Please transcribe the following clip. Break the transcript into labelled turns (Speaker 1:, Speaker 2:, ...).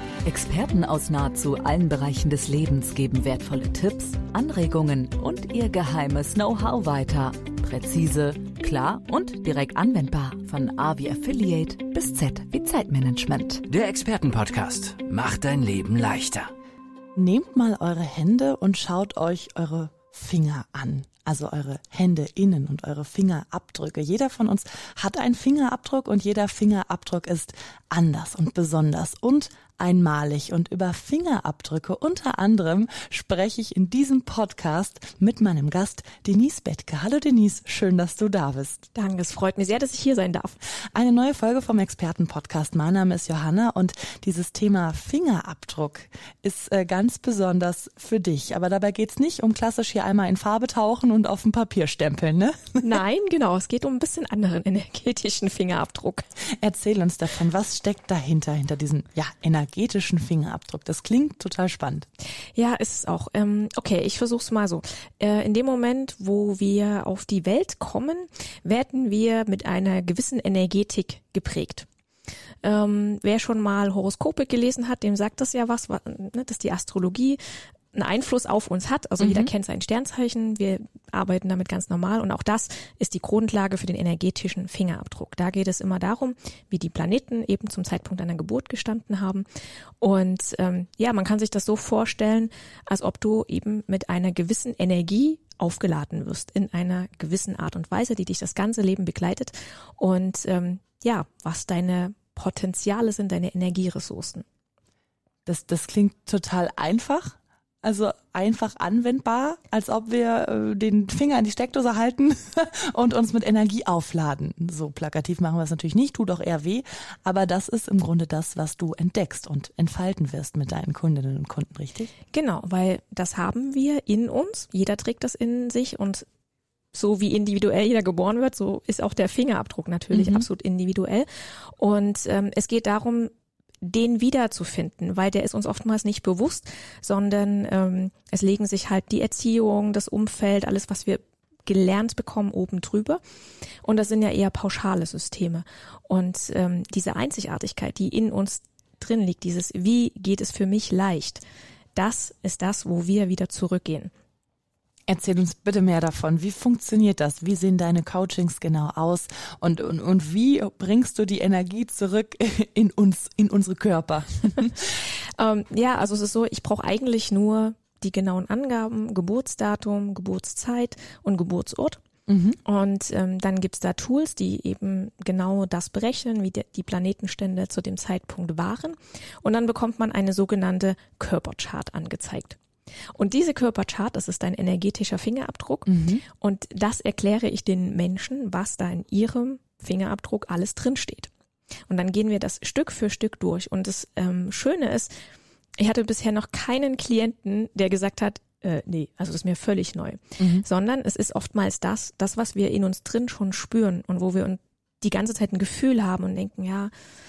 Speaker 1: Experten aus nahezu allen Bereichen des Lebens geben wertvolle Tipps, Anregungen und ihr geheimes Know-how weiter. Präzise, klar und direkt anwendbar. Von A wie Affiliate bis Z wie Zeitmanagement.
Speaker 2: Der Expertenpodcast macht dein Leben leichter.
Speaker 3: Nehmt mal eure Hände und schaut euch eure Finger an also eure Hände innen und eure Fingerabdrücke. Jeder von uns hat einen Fingerabdruck und jeder Fingerabdruck ist anders und besonders und einmalig und über Fingerabdrücke unter anderem spreche ich in diesem Podcast mit meinem Gast Denise Bettke. Hallo Denise, schön, dass du da bist.
Speaker 4: Danke, es freut mich sehr, dass ich hier sein darf.
Speaker 3: Eine neue Folge vom Expertenpodcast. Mein Name ist Johanna und dieses Thema Fingerabdruck ist äh, ganz besonders für dich. Aber dabei geht's nicht um klassisch hier einmal in Farbe tauchen und auf dem Papier stempeln, ne?
Speaker 4: Nein, genau. Es geht um ein bisschen anderen energetischen Fingerabdruck.
Speaker 3: Erzähl uns davon, was steckt dahinter, hinter diesem, ja, energetischen Fingerabdruck? Das klingt total spannend.
Speaker 4: Ja, ist es auch. Ähm, okay, ich versuch's mal so. Äh, in dem Moment, wo wir auf die Welt kommen, werden wir mit einer gewissen Energetik geprägt. Ähm, wer schon mal Horoskope gelesen hat, dem sagt das ja was, ne, dass die Astrologie einen Einfluss auf uns hat. Also mhm. jeder kennt sein Sternzeichen, wir arbeiten damit ganz normal und auch das ist die Grundlage für den energetischen Fingerabdruck. Da geht es immer darum, wie die Planeten eben zum Zeitpunkt einer Geburt gestanden haben. Und ähm, ja, man kann sich das so vorstellen, als ob du eben mit einer gewissen Energie aufgeladen wirst in einer gewissen Art und Weise, die dich das ganze Leben begleitet. Und ähm, ja, was deine Potenziale sind, deine Energieressourcen.
Speaker 3: Das, das klingt total einfach, also einfach anwendbar, als ob wir äh, den Finger in die Steckdose halten und uns mit Energie aufladen. So plakativ machen wir es natürlich nicht, tut auch eher weh, aber das ist im Grunde das, was du entdeckst und entfalten wirst mit deinen Kundinnen und Kunden, richtig?
Speaker 4: Genau, weil das haben wir in uns, jeder trägt das in sich und so wie individuell jeder geboren wird, so ist auch der Fingerabdruck natürlich mhm. absolut individuell. Und ähm, es geht darum, den wiederzufinden, weil der ist uns oftmals nicht bewusst, sondern ähm, es legen sich halt die Erziehung, das Umfeld, alles, was wir gelernt bekommen, oben drüber. Und das sind ja eher pauschale Systeme. Und ähm, diese Einzigartigkeit, die in uns drin liegt, dieses Wie geht es für mich leicht, das ist das, wo wir wieder zurückgehen.
Speaker 3: Erzähl uns bitte mehr davon. Wie funktioniert das? Wie sehen deine Coachings genau aus? Und, und, und wie bringst du die Energie zurück in uns, in unsere Körper?
Speaker 4: ähm, ja, also es ist so, ich brauche eigentlich nur die genauen Angaben, Geburtsdatum, Geburtszeit und Geburtsort. Mhm. Und ähm, dann gibt's da Tools, die eben genau das berechnen, wie de, die Planetenstände zu dem Zeitpunkt waren. Und dann bekommt man eine sogenannte Körperchart angezeigt. Und diese Körperchart, das ist ein energetischer Fingerabdruck. Mhm. Und das erkläre ich den Menschen, was da in ihrem Fingerabdruck alles drinsteht. Und dann gehen wir das Stück für Stück durch. Und das ähm, Schöne ist, ich hatte bisher noch keinen Klienten, der gesagt hat, äh, nee, also das ist mir völlig neu. Mhm. Sondern es ist oftmals das, das, was wir in uns drin schon spüren und wo wir die ganze Zeit ein Gefühl haben und denken, ja,